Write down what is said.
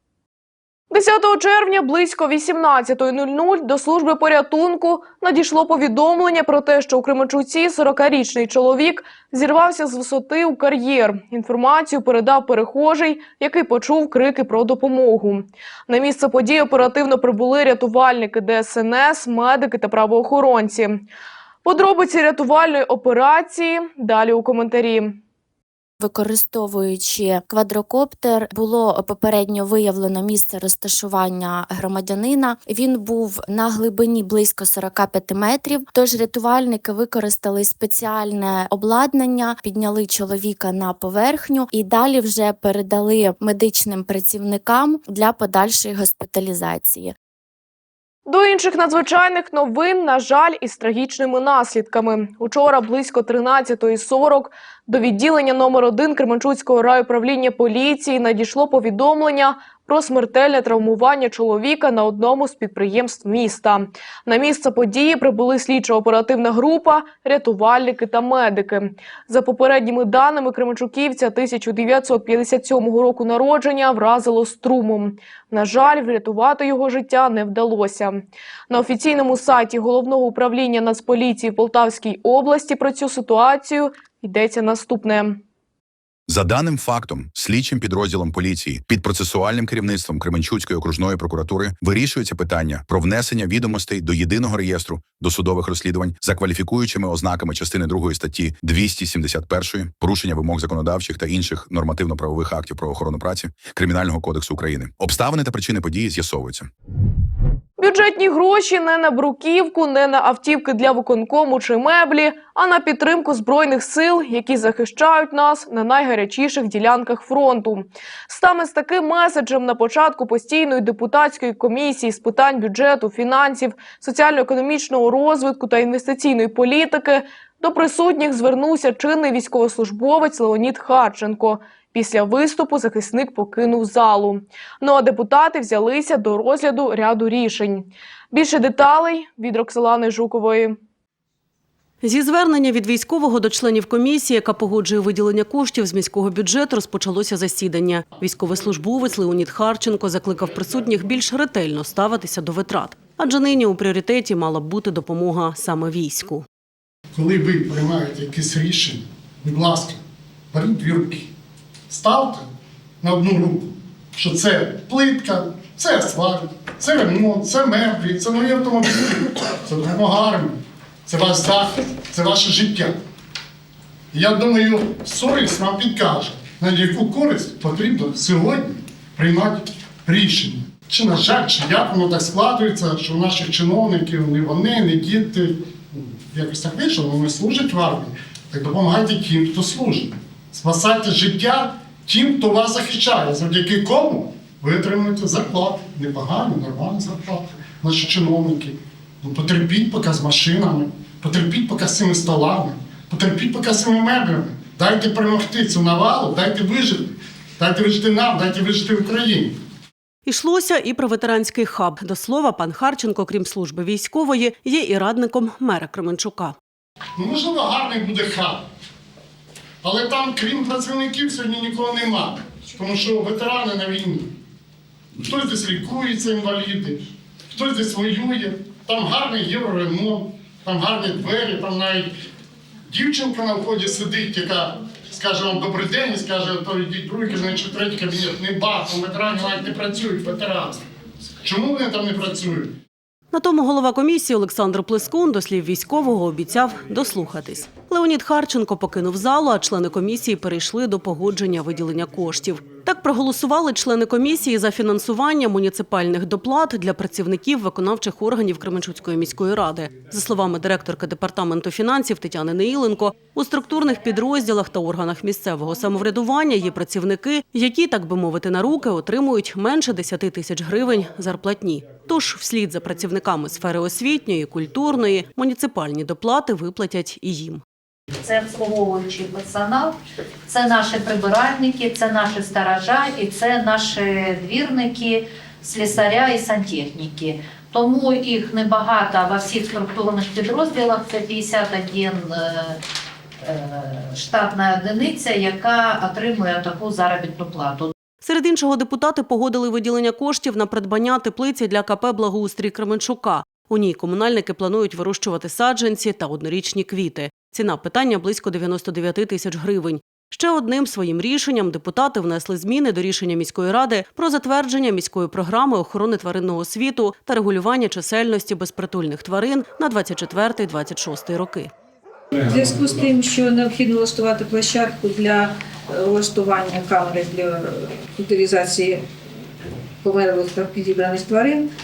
10 червня близько 18.00 до служби порятунку надійшло повідомлення про те, що у Кременчуці 40-річний чоловік зірвався з висоти у кар'єр. Інформацію передав перехожий, який почув крики про допомогу. На місце події оперативно прибули рятувальники ДСНС, медики та правоохоронці. Подробиці рятувальної операції далі у коментарі. Використовуючи квадрокоптер, було попередньо виявлено місце розташування громадянина. Він був на глибині близько 45 метрів. Тож рятувальники використали спеціальне обладнання, підняли чоловіка на поверхню і далі вже передали медичним працівникам для подальшої госпіталізації. До інших надзвичайних новин, на жаль, із трагічними наслідками. Учора близько 13.40 до відділення номер 1 Кременчуцького райуправління поліції надійшло повідомлення про смертельне травмування чоловіка на одному з підприємств міста. На місце події прибули слідчо-оперативна група, рятувальники та медики. За попередніми даними, Кременчуківця 1957 року народження вразило струмом. На жаль, врятувати його життя не вдалося. На офіційному сайті головного управління Нацполіції Полтавській області про цю ситуацію йдеться наступне. За даним фактом, слідчим підрозділом поліції під процесуальним керівництвом Кременчуцької окружної прокуратури вирішується питання про внесення відомостей до єдиного реєстру досудових розслідувань за кваліфікуючими ознаками частини 2 статті 271 порушення вимог законодавчих та інших нормативно-правових актів про охорону праці Кримінального кодексу України. Обставини та причини події з'ясовуються. Бюджетні гроші не на бруківку, не на автівки для виконкому чи меблі, а на підтримку збройних сил, які захищають нас на найгарячіших ділянках фронту. Саме з таким меседжем на початку постійної депутатської комісії з питань бюджету, фінансів, соціально-економічного розвитку та інвестиційної політики до присутніх звернувся чинний військовослужбовець Леонід Харченко. Після виступу захисник покинув залу. Ну а депутати взялися до розгляду ряду рішень. Більше деталей від Роксолани Жукової. Зі звернення від військового до членів комісії, яка погоджує виділення коштів з міського бюджету, розпочалося засідання. Військовий службовець Леонід Харченко закликав присутніх більш ретельно ставитися до витрат, адже нині у пріоритеті мала б бути допомога саме війську. коли ви приймаєте якесь рішення, будь ласка, беріть дві руки, ставте на одну руку, що це плитка, це асфальт, це ремонт, це меблі, це нові автомобілі, це допомога армії, це ваш захист, це ваше життя. Я думаю, совість вам підкаже, на яку користь потрібно сьогодні приймати рішення. Чи на жаль, чи як воно так складується, що у наших чиновників не вони, не діти, якось так вийшло, вони служать в армії. Так допомагайте тим, хто служить. Спасайте життя тим, хто вас захищає, завдяки кому ви отримуєте зарплати. Непогані, нормальні зарплати. Наші чиновники. Ну, потерпіть поки з машинами, потерпіть поки з цими столами, потерпіть поки з цими меблями. Дайте перемогти цю навалу, дайте вижити. Дайте вижити нам, дайте вижити Україні. Ішлося і про ветеранський хаб. До слова, пан Харченко, крім служби військової, є і радником мера Кременчука. Ну, можливо, гарний буде хаб. Але там, крім працівників, сьогодні нікого нема. Тому що ветерани на війні. Хтось десь лікується, інваліди, хтось десь воює, там гарний євроремонт, там гарні двері, там навіть дівчинка на вході сидить, яка скаже вам добрий день і скаже, то йдіть другий кабінет чи третій кабінет. Не бачу, ветерані навіть не працюють, ветерани. Чому вони там не працюють? На тому голова комісії Олександр Плескун до слів військового обіцяв дослухатись. Леонід Харченко покинув залу, а члени комісії перейшли до погодження виділення коштів. Так проголосували члени комісії за фінансування муніципальних доплат для працівників виконавчих органів Кременчуцької міської ради. За словами директорки департаменту фінансів Тетяни Неїленко, у структурних підрозділах та органах місцевого самоврядування є працівники, які, так би мовити, на руки отримують менше 10 тисяч гривень зарплатні. Тож, вслід за працівниками сфери освітньої, культурної, муніципальні доплати виплатять і їм. Це обслуговуючий персонал, це наші прибиральники, це наші сторожа і це наші двірники, слісаря і сантехніки. Тому їх небагато во всіх структурних підрозділах. Це 51 е, е, штатна одиниця, яка отримує таку заробітну плату. Серед іншого депутати погодили виділення коштів на придбання теплиці для КП Благоустрій Кременчука. У ній комунальники планують вирощувати саджанці та однорічні квіти. Ціна питання близько 99 тисяч гривень. Ще одним своїм рішенням депутати внесли зміни до рішення міської ради про затвердження міської програми охорони тваринного світу та регулювання чисельності безпритульних тварин на 24-26 роки. У зв'язку з тим, що необхідно влаштувати площадку для е, влаштування камери для утилізації померлих та підібраних тварин, е,